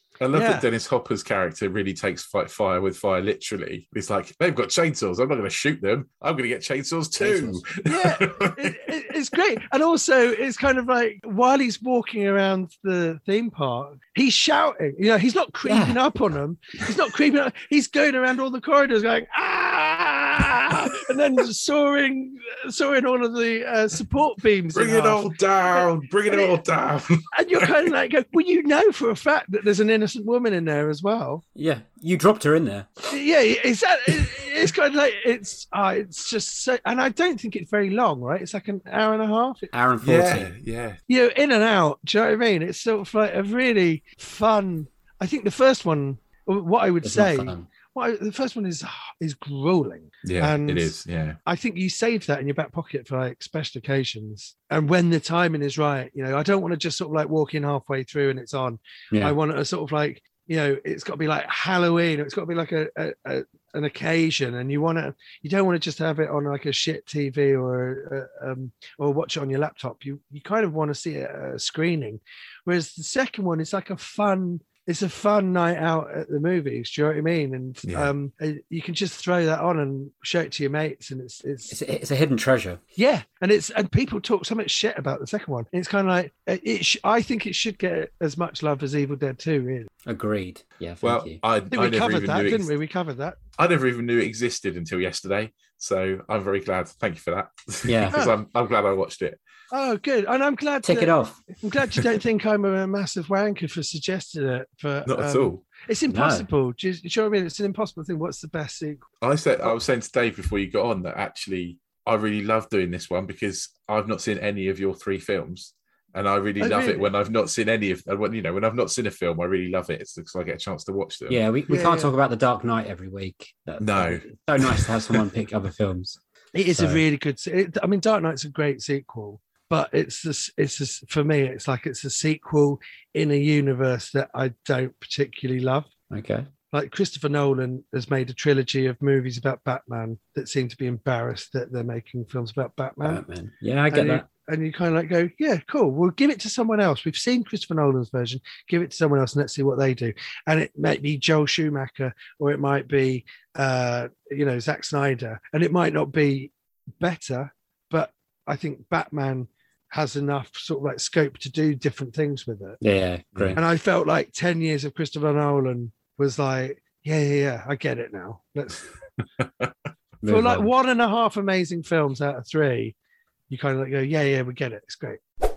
I love Yeah. that Dennis Hopper's character really takes fight fire with fire literally. He's like, they've got chainsaws. I'm not going to shoot them. I'm going to get chainsaws too. yeah, it, it- it's great. And also, it's kind of like while he's walking around the theme park, he's shouting. You know, he's not creeping up on them. He's not creeping up. He's going around all the corridors going, ah, and then soaring, soaring all of the uh, support beams. in Bring it half. all down. Bring it all down. And you're kind of like, well, you know for a fact that there's an innocent woman in there as well. Yeah, you dropped her in there. Yeah, it's that. It's kind of like it's. Uh, it's just so, and I don't think it's very long, right? It's like an hour and a half. Hour and 40. yeah, yeah. you know, in and out. Do you know what I mean? It's sort of like a really fun. I think the first one, what I would It's not say, I, the first one is is grueling. Yeah, And- it is. Yeah. I think you save that in your back pocket for like special occasions, and when the timing is right. You know, I don't want to just sort of like walk in halfway through and it's on. Yeah. I want to sort of like, you know, it's got to be like Halloween. It's got to be like a, a, a an occasion, and you want to, you don't want to just have it on like a shit TV or uh, um, or watch it on your laptop. You you kind of want to see it at a screening, whereas the second one is like a fun. It's a fun night out at the movies. Do you know what I mean? And Yeah. um, uh, you can just throw that on and show it to your mates, and it's it's It's, it's a hidden treasure. yeah, and it's and people talk so much shit about the second one. It's kind of like uh, it. Sh- I think it should get as much love as Evil Dead Two. Really, Agreed. Yeah, thank Well, you. I, I think I we never covered even that, knew didn't ex- we? We covered that. I never even knew it existed until yesterday. So I'm very glad. Thank you for that. Yeah. because I'm, I'm glad I watched it. Oh, good. And I'm glad. Tick that- it off. I'm glad you don't think I'm a massive wanker for suggesting it. For Not at um, all. It's impossible. Do you, do you know what I mean? It's an impossible thing. What's the best sequel? I said I was saying to Dave before you got on that actually I really love doing this one because I've not seen any of your three films, and I really Oh, love really? it when I've not seen any of uh, when you know when I've not seen a film. I really love it. It's because I get a chance to watch them. Yeah, we, we Yeah, can't yeah. talk about The Dark Knight every week. That- No. it's so nice to have someone pick other films. It is a really good. It, I mean, Dark Knight's a great sequel, but it's this. It's this, for me. It's like it's a sequel in a universe that I don't particularly love. Okay. like Christopher Nolan has made a trilogy of movies about Batman that seem to be embarrassed that they're making films about Batman. Batman. Yeah, I get and that. You, and you kind of like go, yeah, cool. We'll give it to someone else. We've seen Christopher Nolan's version. Give it to someone else and let's see what they do. And it might be Joel Schumacher or it might be, uh, you know, Zack Snyder. And it might not be better, but I think Batman has enough sort of like scope to do different things with it. Yeah, great. And I felt like 10 years of Christopher Nolan was like, yeah, yeah, yeah, I get it now. Let's for like on. one and a half amazing films out of three, you kind of like go, yeah, yeah, we get it. It's great.